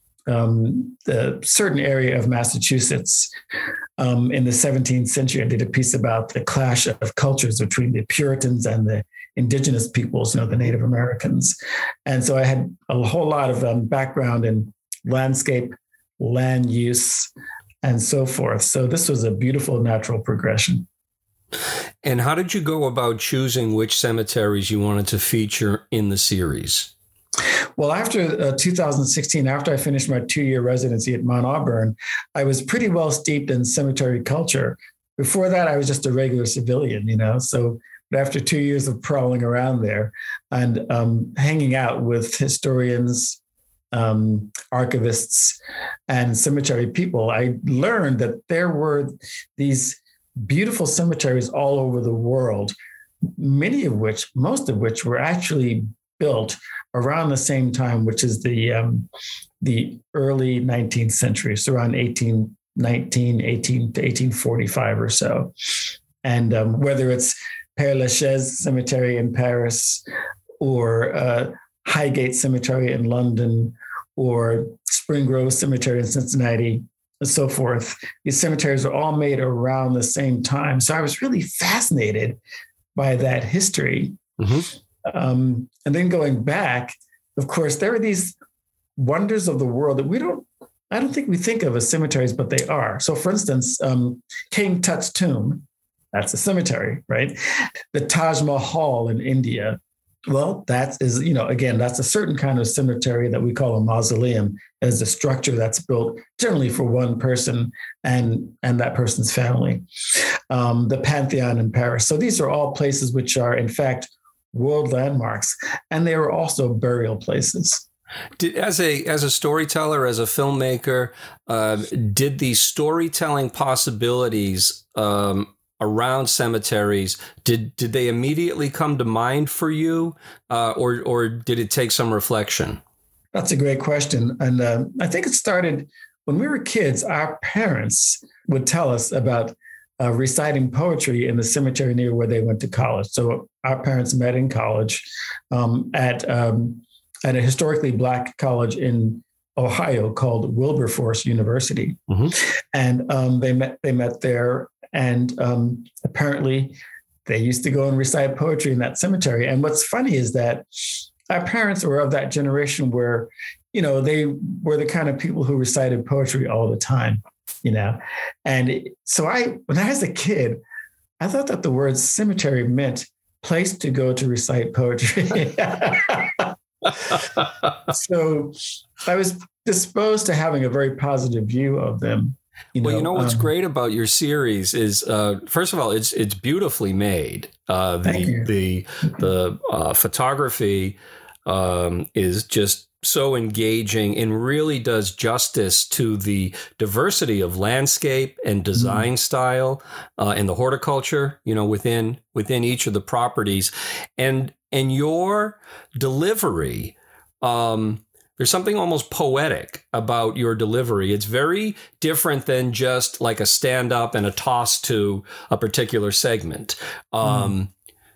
um, the certain area of Massachusetts um, in the 17th century. I did a piece about the clash of cultures between the Puritans and the indigenous peoples, you know, the Native Americans. And so I had a whole lot of um, background in landscape, land use, and so forth. So this was a beautiful natural progression. And how did you go about choosing which cemeteries you wanted to feature in the series? Well, after uh, 2016, after I finished my two year residency at Mount Auburn, I was pretty well steeped in cemetery culture. Before that, I was just a regular civilian, you know. So after two years of prowling around there and um, hanging out with historians, um, archivists, and cemetery people, I learned that there were these beautiful cemeteries all over the world, many of which, most of which, were actually built around the same time, which is the um, the early 19th century, so around 1819, 18 to 1845 or so. And um, whether it's Père Lachaise Cemetery in Paris or uh, Highgate Cemetery in London or Spring Grove Cemetery in Cincinnati, and so forth. These cemeteries are all made around the same time. So I was really fascinated by that history. Mm-hmm. Um, and then going back, of course, there are these wonders of the world that we don't, I don't think we think of as cemeteries, but they are. So, for instance, um, King Tut's tomb, that's a cemetery, right? The Taj Mahal in India, well, that is, you know, again, that's a certain kind of cemetery that we call a mausoleum, as a structure that's built generally for one person and and that person's family. Um, the Pantheon in Paris. So these are all places which are, in fact, world landmarks, and they are also burial places. Did, as a as a storyteller, as a filmmaker, uh, did the storytelling possibilities um, around cemeteries did did they immediately come to mind for you, uh, or or did it take some reflection? That's a great question, and uh, I think it started when we were kids. Our parents would tell us about uh, reciting poetry in the cemetery near where they went to college. So our parents met in college um, at um, at a historically black college in Ohio called Wilberforce University, mm-hmm. and um, they met they met there, and um, apparently they used to go and recite poetry in that cemetery. And what's funny is that our parents were of that generation where you know they were the kind of people who recited poetry all the time you know. And so I, when I was a kid, I thought that the word cemetery meant place to go to recite poetry. so I was disposed to having a very positive view of them. You well, you know what's um, great about your series is, uh, first of all, it's it's beautifully made. Uh, the the the uh, photography um, is just so engaging and really does justice to the diversity of landscape and design mm. style uh, and the horticulture you know within within each of the properties and and your delivery um, there's something almost poetic about your delivery. It's very different than just like a stand up and a toss to a particular segment. Um, mm